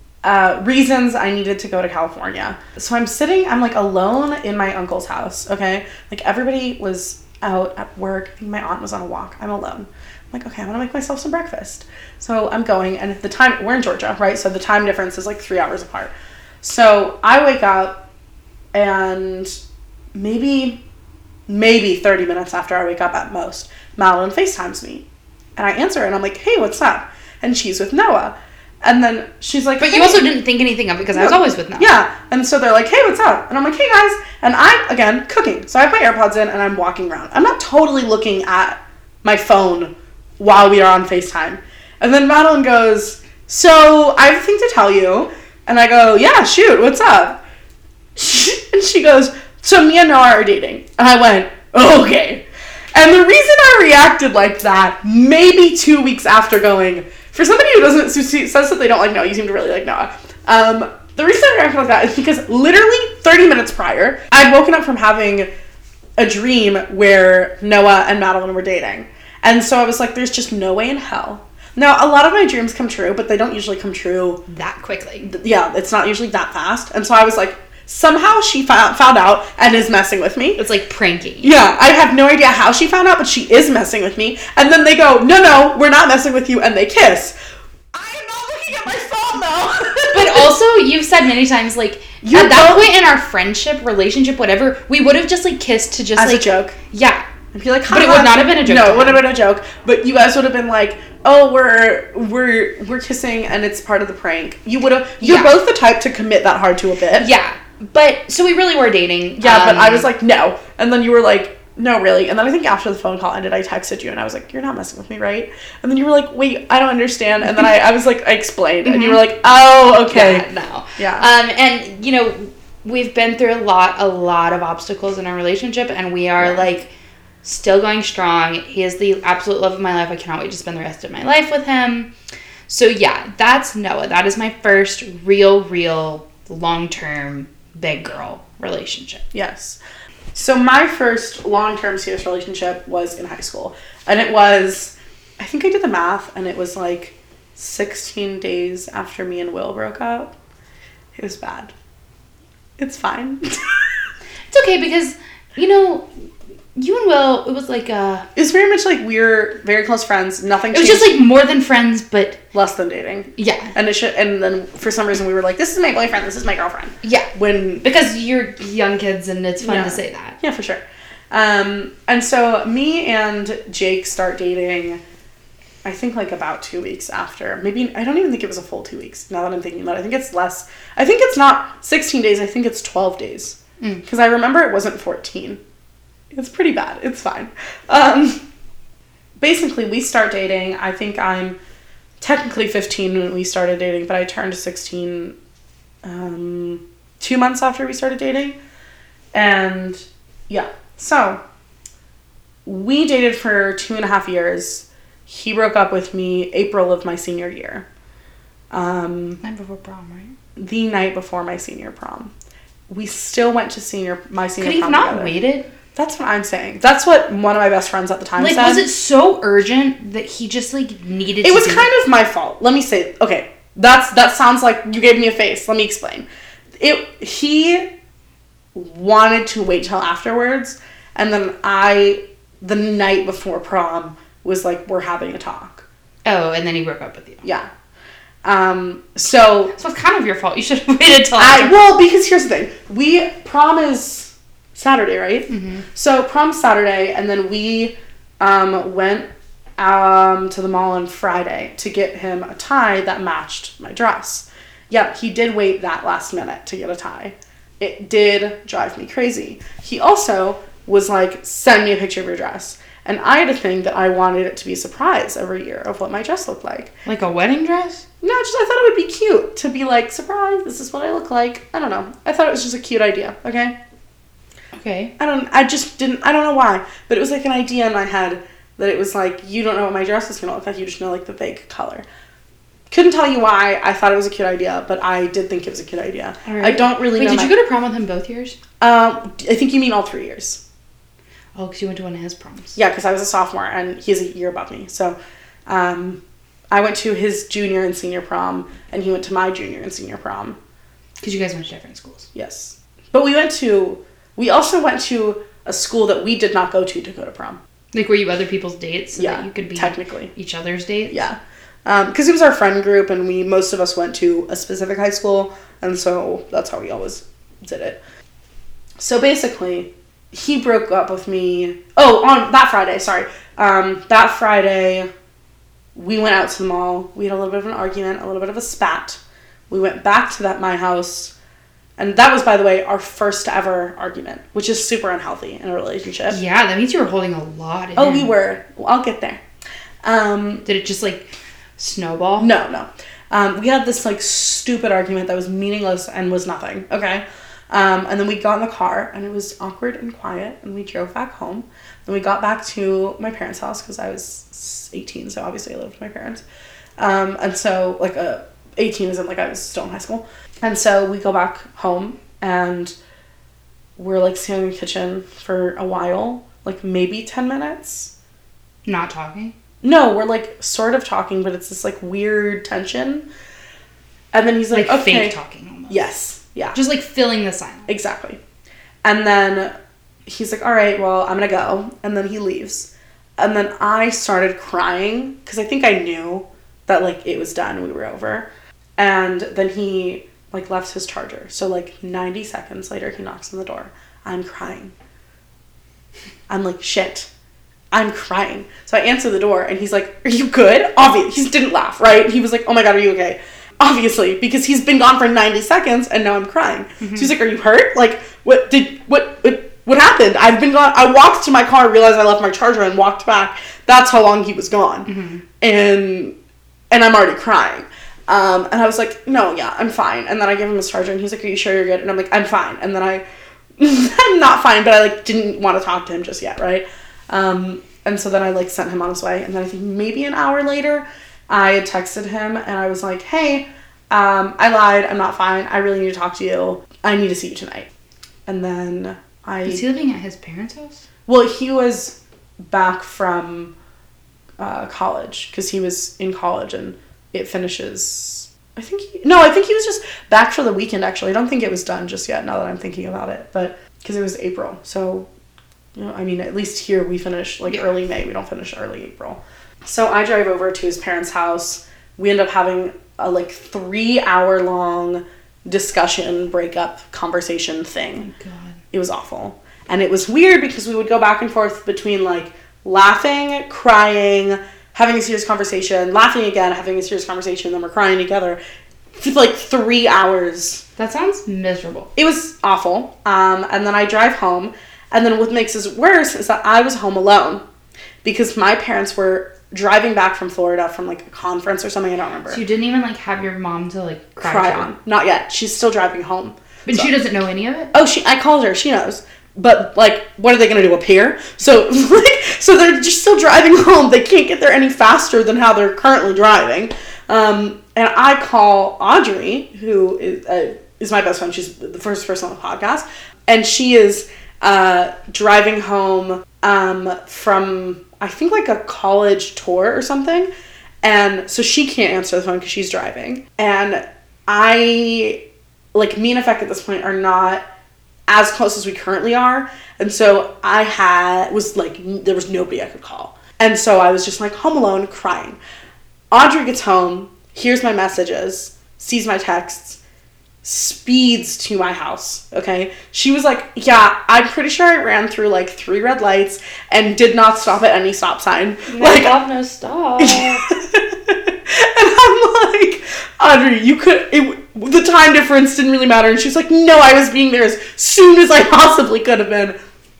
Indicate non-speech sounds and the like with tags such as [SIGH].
uh, reasons I needed to go to California. So I'm sitting. I'm like alone in my uncle's house. Okay, like everybody was out at work. My aunt was on a walk. I'm alone. I'm like, okay, I'm gonna make myself some breakfast. So I'm going, and at the time we're in Georgia, right? So the time difference is like three hours apart. So I wake up, and maybe maybe 30 minutes after I wake up at most, Madelyn FaceTimes me. And I answer and I'm like, hey, what's up? And she's with Noah. And then she's like, But you also didn't think anything of it because I was always with them. Yeah. And so they're like, hey, what's up? And I'm like, hey, guys. And I'm, again, cooking. So I have my AirPods in and I'm walking around. I'm not totally looking at my phone while we are on FaceTime. And then Madelyn goes, so I have a thing to tell you. And I go, yeah, shoot, what's up? [LAUGHS] and she goes, so me and Noah are dating. And I went, okay. And the reason I reacted like that, maybe two weeks after going, for somebody who doesn't who says that they don't like Noah, you seem to really like Noah. Um, the reason I reacted like that is because literally 30 minutes prior, I'd woken up from having a dream where Noah and Madelyn were dating. And so I was like, there's just no way in hell. Now, a lot of my dreams come true, but they don't usually come true That quickly. yeah, it's not usually that fast. And so I was like, somehow she found, found out and is messing with me. It's like pranking. Yeah, I have no idea how she found out, but she is messing with me. And then they go, no, no, we're not messing with you, and they kiss. I am not looking at my phone though. [LAUGHS] But also, you've said many times, like, You at that point in our friendship, relationship, whatever, we would have just, like, kissed to just, as like, a joke. Yeah. I'd be like, But it would not have been a joke No, it would have been a joke. But you guys would have been like, "Oh, we're we're we're kissing, and it's part of the prank." You would have. You're Yeah. both the type to commit that hard to a bit. Yeah. But, so we really were dating. Yeah, but um, I was like, no. And then you were like, no, really. And then I think after the phone call ended, I texted you and I was like, you're not messing with me, right? And then you were like, wait, I don't understand. And then I, I was like, I explained. And you were like, oh, okay. Yeah, no. Yeah. Um, and you know, we've been through a lot, a lot of obstacles in our relationship, and we are Yeah. like still going strong. He is the absolute love of my life. I cannot wait to spend the rest of my life with him. So yeah, that's Noah. That is my first real, real long term big girl relationship. Yes. So my first long-term serious relationship was in high school. And it was, I think I did the math, and it was like 16 days after me and Will broke up. It was bad. It's fine. [LAUGHS] It's okay because you know, you and Will. It was like uh, it's very much like we're very close friends. Nothing it was changed. just like more than friends, but less than dating. yeah, And it should, and then for some reason we were like, this is my boyfriend, this is my girlfriend. yeah. When Because you're young kids and it's fun Yeah. to say that. yeah, for sure. Um, and so me and Jake start dating. I think like about two weeks after. Maybe I don't even think it was a full two weeks. Now that I'm thinking about it, I think it's less. I think it's not 16 days. I think it's 12 days. Mm. Because I remember it wasn't 14. It's pretty bad. It's fine. Um, basically, we start dating. I think I'm technically 15 when we started dating, but I turned 16 um, two months after we started dating. And yeah, so we dated for two and a half years. He broke up with me April of my senior year. Um, Night before prom, right? the night before my senior prom. We still went to senior my senior Could he not together. waited? That's what I'm saying. That's what one of my best friends at the time Like, said. was it so urgent that he just like needed? It was kind of my fault. Let me say, okay, that's that sounds like you gave me a face. Let me explain. It he wanted to wait till afterwards, and then I, the night before prom, was like, we're having a talk. Oh, and then he broke up with you. Yeah. Um. So So it's kind of your fault. You should have [LAUGHS] waited till I after. well because here's the thing. We prom is Saturday, right? So prom Saturday, and then we um, went um, to the mall on Friday to get him a tie that matched my dress. Yep, he did wait that last minute to get a tie. It did drive me crazy. He also was like, "Send me a picture of your dress." And I had a thing that I wanted it to be a surprise every year of what my dress looked like. like a wedding dress. No, just I thought it would be cute to be like, surprise, this is what I look like. I don't know. I thought it was just a cute idea, okay? Okay. I don't I just didn't I don't know why, but it was like an idea in my head that it was like you don't know what my dress is gonna look like, you just know like the vague color. Couldn't tell you why I thought it was a cute idea, but I did think it was a cute idea. I don't really Wait, know. did my- you go to prom with him both years? Um, I think you mean all three years. Oh, because you went to one of his proms. Yeah, because I was a sophomore and he's a year above me. So, um, I went to his junior and senior prom, and he went to my junior and senior prom. Because you guys went to different schools. Yes. But we went to, we also went to a school that we did not go to to go to prom. Like, were you other people's dates so yeah. that you could be technically. each other's dates? Yeah. Because it was our friend group and we, most of us went to a specific high school. And so that's how we always did it. So basically, he broke up with me. Oh, on that Friday, sorry. Um, that Friday, we went out to the mall. We had a little bit of an argument, a little bit of a spat. We went back to that my house. And that was, by the way, our first ever argument, which is super unhealthy in a relationship. Yeah, that means you were holding a lot in. Oh, we were. Well, I'll get there. Um, Did it just like snowball? no, no. Um, we had this like stupid argument that was meaningless and was nothing. Okay. Um, and then we got in the car and it was awkward and quiet and we drove back home. Then we got back to my parents' house because I was 18, so obviously I lived with my parents. Um, and so like uh, 18 isn't like I was still in high school. And so we go back home and we're like sitting in the kitchen for a while, like maybe 10 minutes. Not talking. No, we're like sort of talking, but it's this like weird tension. And then he's like, Like okay. fake talking almost. Yes. Yeah. Just like filling the silence. Exactly. And then he's like, all right, well, I'm going to go. And then he leaves. And then I started crying because I think I knew that like it was done, we were over. And then he like left his charger. So like 90 seconds later, he knocks on the door. I'm crying. I'm like, shit. I'm crying. So I answer the door and he's like, Are you good? Obviously, he didn't laugh, right? He was like, Oh my God, are you okay? Obviously, because he's been gone for 90 seconds and now I'm crying. So he's mm-hmm. like, Are you hurt? Like, what did, what, what, what happened? I've been gone. I walked to my car, realized I left my charger and walked back. That's how long he was gone. Mm-hmm. And, and I'm already crying. Um, and I was like, no, yeah, I'm fine. And then I gave him his charger, and he's like, are you sure you're good? And I'm like, I'm fine. And then I, [LAUGHS] I'm not fine, but I like didn't want to talk to him just yet, right? Um, and so then I like sent him on his way, and then I think maybe an hour later, I had texted him, and I was like, hey, um, I lied. I'm not fine. I really need to talk to you. I need to see you tonight. And then I Is he living at his parents' house? well, he was back from uh, college because he was in college and it finishes. I think he, no, I think he was just back for the weekend. Actually, I don't think it was done just yet. Now that I'm thinking about it, but because it was April, so you know, I mean, at least here we finish like Yeah. early May. We don't finish early April. So I drive over to his parents' house. We end up having a like three hour long discussion, breakup, conversation thing oh, God. it was awful. And it was weird because we would go back and forth between like laughing, crying, having a serious conversation, laughing again, having a serious conversation, then we're crying together for like three hours. That sounds miserable. It was awful. Um, and then I drive home, and then what makes this worse is that I was home alone because my parents were driving back from Florida from like a conference or something. I don't remember. So you didn't even like have your mom to like cry, Cry on. Not yet. She's still driving home. But she doesn't know any of it? Oh, she. I called her. She knows. But like, what are they gonna do? up here So [LAUGHS] like, so they're just still driving home. They can't get there any faster than how they're currently driving. Um, and I call Audrey, who is uh, is my best friend. She's the first person on the podcast, and she is uh, driving home um, from I think like a college tour or something. And so she can't answer the phone because she's driving. And I like me and Effect at this point are not as close as we currently are. And so I had was like there was nobody I could call. And so I was just like home alone crying. Audrey gets home, hears my messages, sees my texts, speeds to my house. Okay. She was like, Yeah, I'm pretty sure I ran through like three red lights and did not stop at any stop sign. like God, [LAUGHS] no stop. [LAUGHS] and I'm like, Audrey, you could. It, the time difference didn't really matter. And she's like, No, I was being there as soon as I [LAUGHS] possibly could have been.